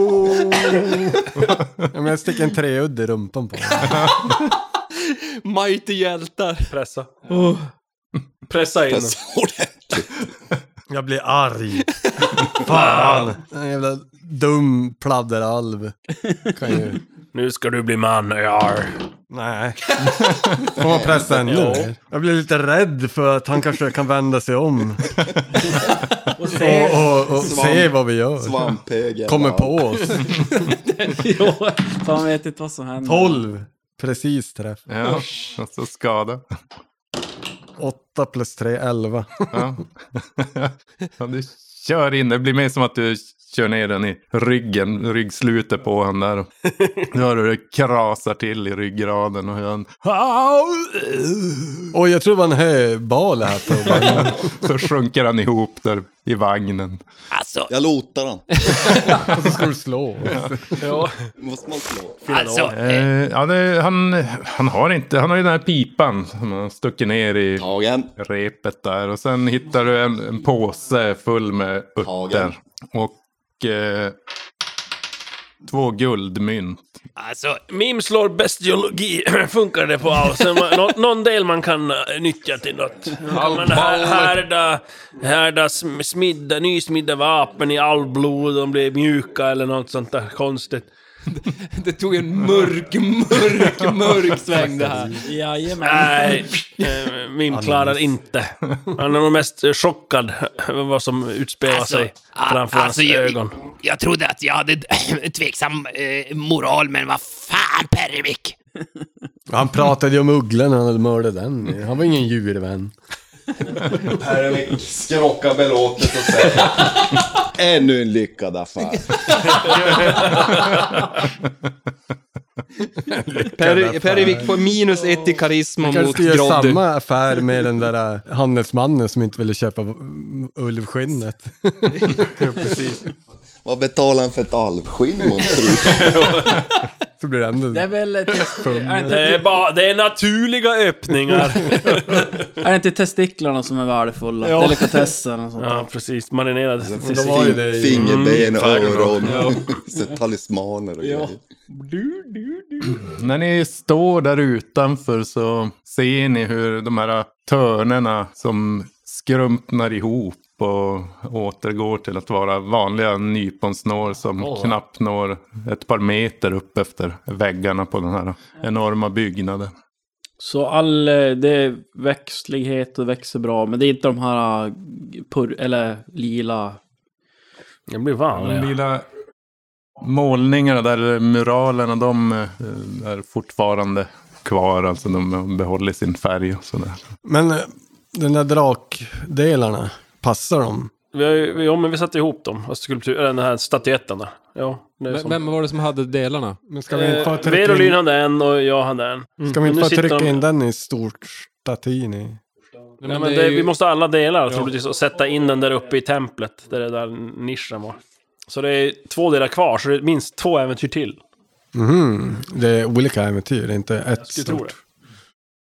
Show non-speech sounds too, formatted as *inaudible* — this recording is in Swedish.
Ja, men jag sticker en treudd i rumpan på Mighty hjältar. Pressa. Pressa in. Pressa *laughs* Jag blir arg. Fan! En jävla dum pladderalv. Kan ju... Nu ska du bli man, jag. Nej. Får man pressa ännu Jo. mer? Jag blir lite rädd för att han kanske kan vända sig om. och se- och, och se Svamp- vad vi gör. svamphögen, Kommer va? på oss. *laughs* jo, fan vet inte vad som händer. 12. Precis träff. Ja, och så skada. 8 plus 3, 11. *laughs* Ja. Ja, du kör in, det blir mer som att du kör ner den i ryggen, ryggslutet på honom *laughs* där. Nu hör du det krasar till i ryggraden och han Oj, jag tror det var en höbal här på vagnen. *laughs* Så sjunker han ihop där i vagnen. Alltså, Jag lotar han. Och så ska du slå. Ja. Måste man slå? alltså Eh, ja, det, han, han har inte, han har ju den här pipan som han stuckit ner i repet där. Och sen hittar du en, en påse full med Tagen. örter. Och eh, två guldmynt. Alltså, meme slår bestiologi. *clears throat* Funkar det på alls? Nå, någon del man kan eh, nyttja till något. Kan man här, härda, härda sm- smidda, nysmidda vapen i alvblod, de blir mjuka eller något sånt där konstigt. *laughs* Det tog en mörk, mörk, mörk sväng det här. Jajamän. Nej, eh, Mim klarar inte. Han är nog mest eh, chockad över vad som utspelar Alltså, sig a- framför alltså, hans jag- ögon. jag trodde att jag *laughs* hade tveksam eh, moral, men vad fan Perrevik! Han pratade ju om ugglan när han hade mördat den. Han var ingen djurvän. Pervik skrockar belåtet och säger Ännu en lyckad affär. Per, Perivik får minus ett i karisma Man mot kanske gör Groddy. samma affär med den där äh, handelsmannen som inte ville köpa mm, *laughs* ulvskinnet. Vad betalar han för ett alvskinn monstru? Så blir det Det är ändå... väl *laughs* ett... Är Det det är, bara, det är naturliga *laughs* öppningar. inte, är det inte testiklarna som är värdefulla? Ja. Delikatessen och sånt. Ja, precis. Marinerad. Mm. det var ju det i- Fingerben, Mm, öron, *laughs* så talismaner och grejer. När ni står där utanför så ser ni hur de här törnena som skrumpnar ihop och återgår till att vara vanliga nyponsnår som knappt når ett par meter upp efter väggarna på den här enorma byggnaden. Så all... eh, Det är växtlighet och växer bra, men det är inte de här... eh, Pur, eller lila... Jag blir varm. De ja. lilla målningarna där, eller muralerna, de eh, är fortfarande kvar. Alltså de behåller sin färg och sådär. Men äh, den där drakdelarna, passar de? Vi har ju, ja, men vi satte ihop dem. Och skulptur, eller den här statyetten där. Ja, det är V- som- Vem var det som hade delarna? Men ska vi inte få Eh, trycka Verolyn in, Mm. hade en och jag hade en. ska vi Mm. Men nu inte få sitter trycka de- in den i stort statin i? Nej, Ja, men det, Vi måste ha alla delar troligtvis och sätta in den där uppe i templet. Där det där nischen var. Så det är två delar kvar, så det är minst två äventyr till. Mhm, det är olika äventyr, det är inte ett Skulle jag tro stort. det.